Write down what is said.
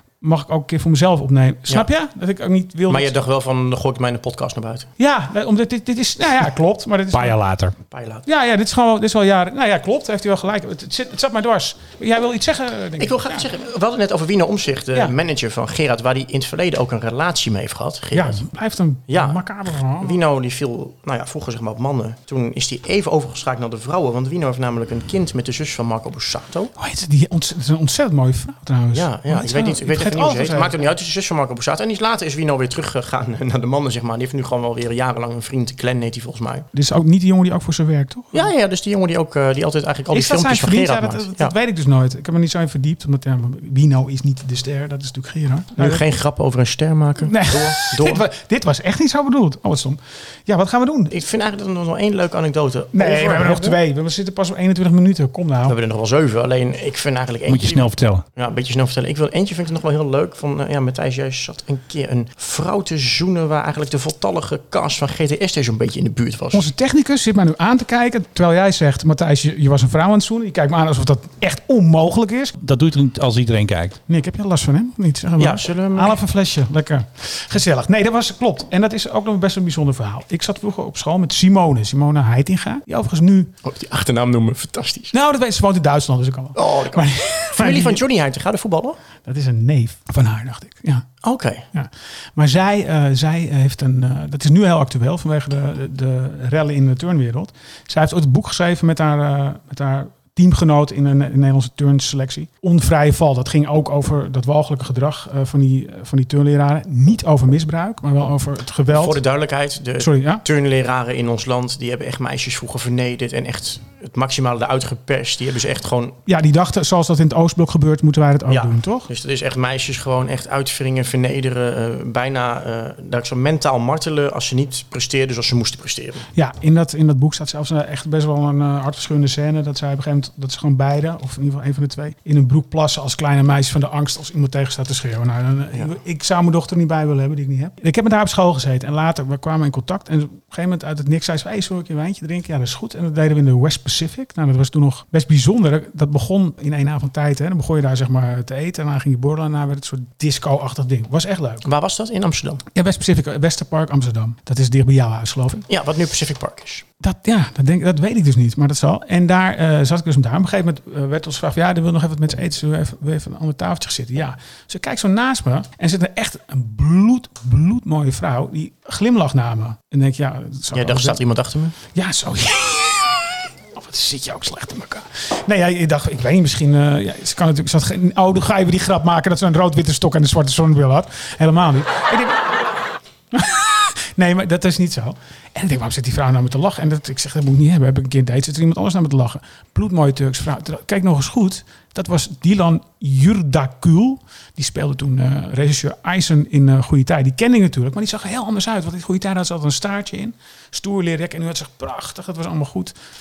mag ik ook een keer voor mezelf opnemen? Snap je? Dat ik ook niet wil... Maar je dacht wel van, dan gooi ik mij podcast naar buiten. Ja, omdat dit, dit is, nou ja, klopt, maar dit is... Een paar jaar later. Een paar jaar later. Ja, ja, dit is gewoon, dit is wel jaren. Nou ja, klopt, heeft hij wel gelijk. Het, het, zit, het zat mij dwars. Jij wil iets zeggen? Denk ik. Ik wil graag Ja. zeggen, we hadden het net over Wiener Omzicht, de Ja. manager van Gerard, waar hij in het verleden ook een relatie mee heeft gehad. Ja, Gerard. het blijft een Ja. macabre verhaal. Wino die viel, nou ja, vroeger zeg maar op mannen. Toen is hij even overgeschakeld naar de vrouwen. Want Wino heeft namelijk een kind met de zus van Marco Borsato. Hoe heet ze? Die ont- het is een ontzettend mooie vrouw trouwens. Ja, ja ik weet niet, ik weet Het heet. Maakt het niet uit, dus de zus van Marco Borsato. En die is later is Wino weer teruggegaan naar de mannen, zeg maar. Die heeft nu gewoon wel weer jarenlang een vriend. Glenn heet hij volgens mij. Dit is ook niet die jongen die ook voor zijn werk, toch? Ja, ja, dus die jongen die ook eh, die altijd eigenlijk al die is dat zijn filmpjes van? Ja, Gerard dat, maakt. dat, Ja. dat weet ik dus nooit. Ik heb me niet zo in verdiept. Omdat ja, Wino is niet de ster. Dat is natuurlijk Gerard. Nu geen grap over een ster maken. Nee. Door, door. Dit, wa- dit was echt niet zo bedoeld. Oh, wat stom. Ja, wat gaan we doen? Ik vind eigenlijk dat er nog wel één leuke anekdote Nee, over we hebben er nog twee. We zitten pas op 21 minuten. Kom We nou. hebben er nog wel zeven. Alleen ik vind eigenlijk eentje... Moet je snel vertellen. Ja, een beetje snel vertellen. Ik wil eentje vind ik nog wel heel leuk. Van, eh, ja, Matthijs, jij zat een keer een vrouw te zoenen... waar eigenlijk de voltallige cast van GTS zo'n beetje in de buurt was. Onze technicus zit mij nu aan te kijken. Terwijl jij zegt, Matthijs, je, je was een vrouw aan het zoenen. Je kijkt me aan alsof dat echt onmogelijk is. Dat doet het niet als iedereen kijkt. Nick, heb je last van hem? Niet, zeg maar. Ja, zullen we hem- Haal even een flesje. Lekker. Gezellig. Nee, dat was klopt. En dat is ook nog best een bijzonder verhaal. Ik zat vroeger op school met Simone. Simone Heitinga. Die overigens nu... Oh, die achternaam noemen, fantastisch. Nou, dat weet ze. Woont in Duitsland, dus ik kan wel. Oh, dat kan. Familie van Johnny Heitinga, de voetballer? Dat is een neef van haar, dacht ik. Ja. Oké. Ja. Maar zij, eh, zij heeft een. eh, dat is nu heel actueel vanwege de, de rellen in de turnwereld. Zij heeft ooit een boek geschreven met haar, eh, met haar teamgenoot in een, een Nederlandse turnselectie. Onvrije val. Dat ging ook over dat walgelijke gedrag eh, van, die, van die turnleraren. Niet over misbruik, maar wel over het geweld. Voor de duidelijkheid, de Sorry, ja. turnleraren in ons land... die hebben echt meisjes vroeger vernederd... en echt het maximale eruit geperst. Die hebben ze echt gewoon... Ja, die dachten, zoals dat in het Oostblok gebeurt, moeten wij het ook Ja. doen, toch? Dus dat is echt meisjes gewoon echt uitwringen, vernederen... eh, bijna eh dat ik zo mentaal martelen... als ze niet presteerden zoals ze moesten presteren. Ja, in dat, in dat boek staat zelfs echt best wel een uh, hartverscheurende scène. Dat zij op een gegeven moment, dat ze gewoon beide, of in ieder geval een van de twee, in een broek plassen als kleine meisje van de angst als iemand tegen staat te schreeuwen. Nou, dan, eh, Ja. ik, ik zou mijn dochter niet bij willen hebben die ik niet heb. Ik heb met haar op school gezeten en later, we kwamen in contact. En op een gegeven moment uit het niks zei ze, hey, zullen we een wijntje drinken? Ja, dat is goed. En dat deden we in de West Pacific. Nou, dat was toen nog best bijzonder. Dat begon in één avond tijd. Hè. Dan begon je daar zeg maar te eten en dan ging je borrelen en daarna werd het een soort disco-achtig ding. Was echt leuk. Waar was dat? In Amsterdam? Ja, West Pacific, Westerpark, Amsterdam. Dat is dicht bij jouw huis, geloof ik. Ja, wat nu Pacific Park is. Dat, ja, dat, denk, dat weet ik dus niet, maar dat zal. En daar eh, zat ik dus met haar. Op een gegeven moment eh, werd ons gevraagd... ja, er wil nog even wat mensen eten. Zullen we even, je even aan een tafeltje gaan zitten? Ja. Dus ik kijk zo naast me. En zit er echt een bloed, bloedmooie vrouw... die glimlacht naar me. En denk ja... Ja, daar staat iemand achter me. Ja, zo. Oh, wat zit je ook slecht in elkaar. Nee, ja, ik dacht, ik weet niet, misschien... eh, ja, ze kan natuurlijk... Zat geen, oh, dan ga je weer die grap maken... dat ze een rood-witte stok en een zwarte zonnebril had. Helemaal niet. Ik denk, Nee, maar dat is niet zo. En ik denk, waarom zit die vrouw nou met te lachen? En dat, ik zeg, dat moet ik niet hebben. Heb ik een keer date, zit er iemand anders naar me te lachen. Bloedmooie Turks vrouw. Kijk nog eens goed. Dat was Dilan Yurdakul. Die speelde toen eh, regisseur Eisen in eh Goede Tijd. Die kende ik natuurlijk, maar die zag er heel anders uit. Want in Goede Tijd had ze altijd een staartje in. Stoer. En nu had ze prachtig. Het was allemaal goed.